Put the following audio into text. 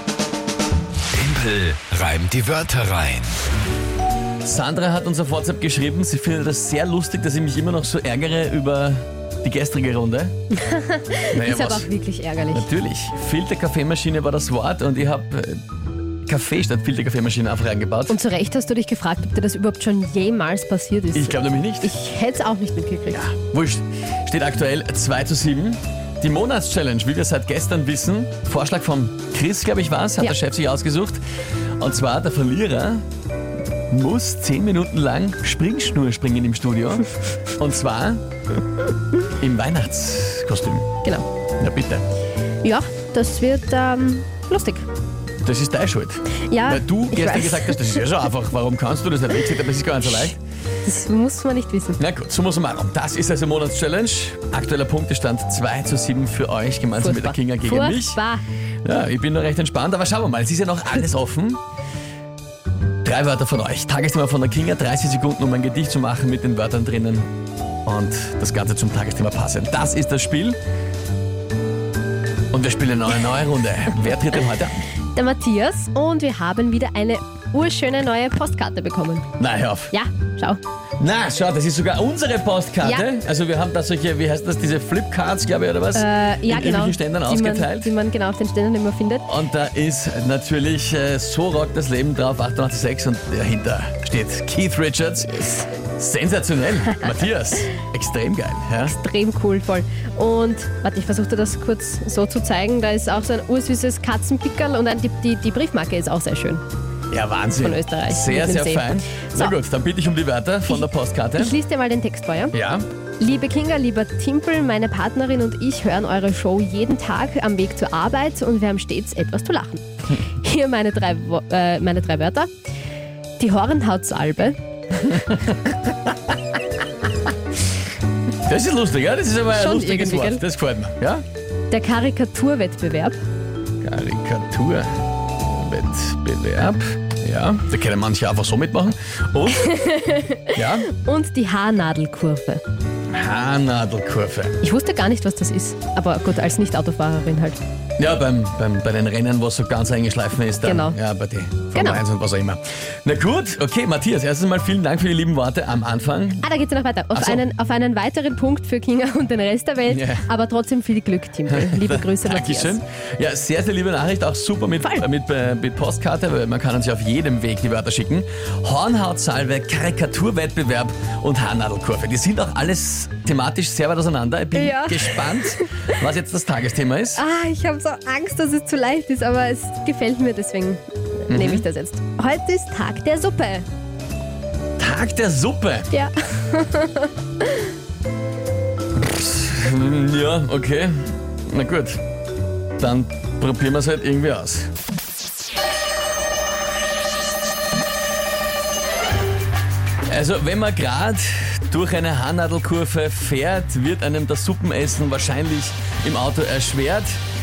Tempel reimt die Wörter rein. Sandra hat uns auf WhatsApp geschrieben, sie findet das sehr lustig, dass ich mich immer noch so ärgere über die gestrige Runde. naja, Ist aber auch wirklich ärgerlich. Natürlich. Filterkaffeemaschine war das Wort und ich habe äh, Kaffee statt Filterkaffeemaschine einfach reingebaut. Und zu Recht hast du dich gefragt, ob dir das überhaupt schon jemals passiert ist. Ich glaube nämlich nicht. Ich hätte es auch nicht mitgekriegt. Wurscht. Steht aktuell 2 zu 7. Die Monatschallenge, wie wir seit gestern wissen, Vorschlag von Chris, glaube ich, war es, hat Ja. der Chef sich ausgesucht. Und zwar der Verlierer muss 10 Minuten lang Springschnur springen im Studio. Und zwar im Weihnachtskostüm. Genau. Na bitte. Ja, das wird ähm, lustig. Das ist deine Schuld. Ja, Weil du ich gestern weiß. gesagt hast, das ist ja schon einfach. Warum kannst du das nicht? Ich hab gesagt, das ist gar nicht so leicht. Das muss man nicht wissen. Na gut, so muss man machen. Das ist also Monatschallenge. Aktueller Punktestand 2 zu 7 für euch, gemeinsam mit der Kinga gegen mich. Furchtbar. Ja, ich bin noch recht entspannt, aber schauen wir mal, es ist ja noch alles offen. Drei Wörter von euch. Tagesthema von der Kinga, 30 Sekunden, um ein Gedicht zu machen mit den Wörtern drinnen. Und das Ganze zum Tagesthema passend. Das ist das Spiel. Und wir spielen eine neue, neue Runde. Wer tritt denn heute an? Der Matthias und wir haben wieder eine urschöne neue Postkarte bekommen. Nein, hör auf. Ja, schau. Na, schau, das ist sogar unsere Postkarte. Ja. Also wir haben da solche, wie heißt das, diese Flipcards, glaube ich, oder was? Äh, ja, In genau. irgendwelchen Ständern die, man, ausgeteilt. die man genau auf den Ständern immer findet. Und da ist natürlich äh, So rockt das Leben drauf, 88,6 und dahinter steht Keith Richards. Sensationell. Matthias, extrem geil. Ja? Extrem cool, voll. Und warte, ich versuchte das kurz so zu zeigen. Da ist auch so ein ursüßes Katzenpickerl und ein, die, die, die Briefmarke ist auch sehr schön. ja, Wahnsinn. Von Österreich, Sehr, mit dem sehr See. fein. Na So. gut, dann bitte ich um die Wörter von der Postkarte. Ich lese dir mal den Text vor, ja? Ja, Liebe Kinga, lieber Timpel, meine Partnerin und ich hören eure Show jeden Tag am Weg zur Arbeit und wir haben stets etwas zu lachen. Hier meine drei, Wo äh, meine drei Wörter. Die Hornhautsalbe, das ist lustig, ja? Das ist aber ein Schon lustiges irgendwie, Wort. gell? Das gefällt mir. Ja? der Karikaturwettbewerb, Karikatur. Wettbewerb. Ja, da können manche einfach so mitmachen. Und, ja, Und die Haarnadelkurve. Haarnadelkurve. Ich wusste gar nicht, was das ist. Aber gut, als Nicht-Autofahrerin halt. Ja, beim, beim, bei den Rennen, wo es so ganz eingeschleifen ist. Dann, Genau. Ja, bei den Formel Genau. 1 und was auch immer. Na gut, okay, Matthias, erstens mal vielen Dank für die lieben Worte am Anfang. Ah, da geht's ja noch weiter. Ach Auf, so. einen, auf einen weiteren Punkt für Kinga und den Rest der Welt. Ja. Aber trotzdem viel Glück, Timpel. Liebe Grüße, Dankeschön. Matthias. Ja, sehr, sehr liebe Nachricht, auch super mit, Voll. äh, mit, äh, mit Postkarte, weil man kann uns ja auf jedem Weg die Wörter schicken. Hornhautsalve, Karikaturwettbewerb und Haarnadelkurve. Die sind auch alles thematisch sehr weit auseinander. Ich bin Ja. gespannt, was jetzt das Tagesthema ist. Ah, ich habe so Angst, dass es zu leicht ist, aber es gefällt mir, deswegen Mhm. nehme ich das jetzt. Heute ist Tag der Suppe. Tag der Suppe. Ja. Hm, Ja, okay. Na gut. Dann probieren wir es halt irgendwie aus. Also, wenn man gerade durch eine Haarnadelkurve fährt, wird einem das Suppenessen wahrscheinlich im Auto erschwert.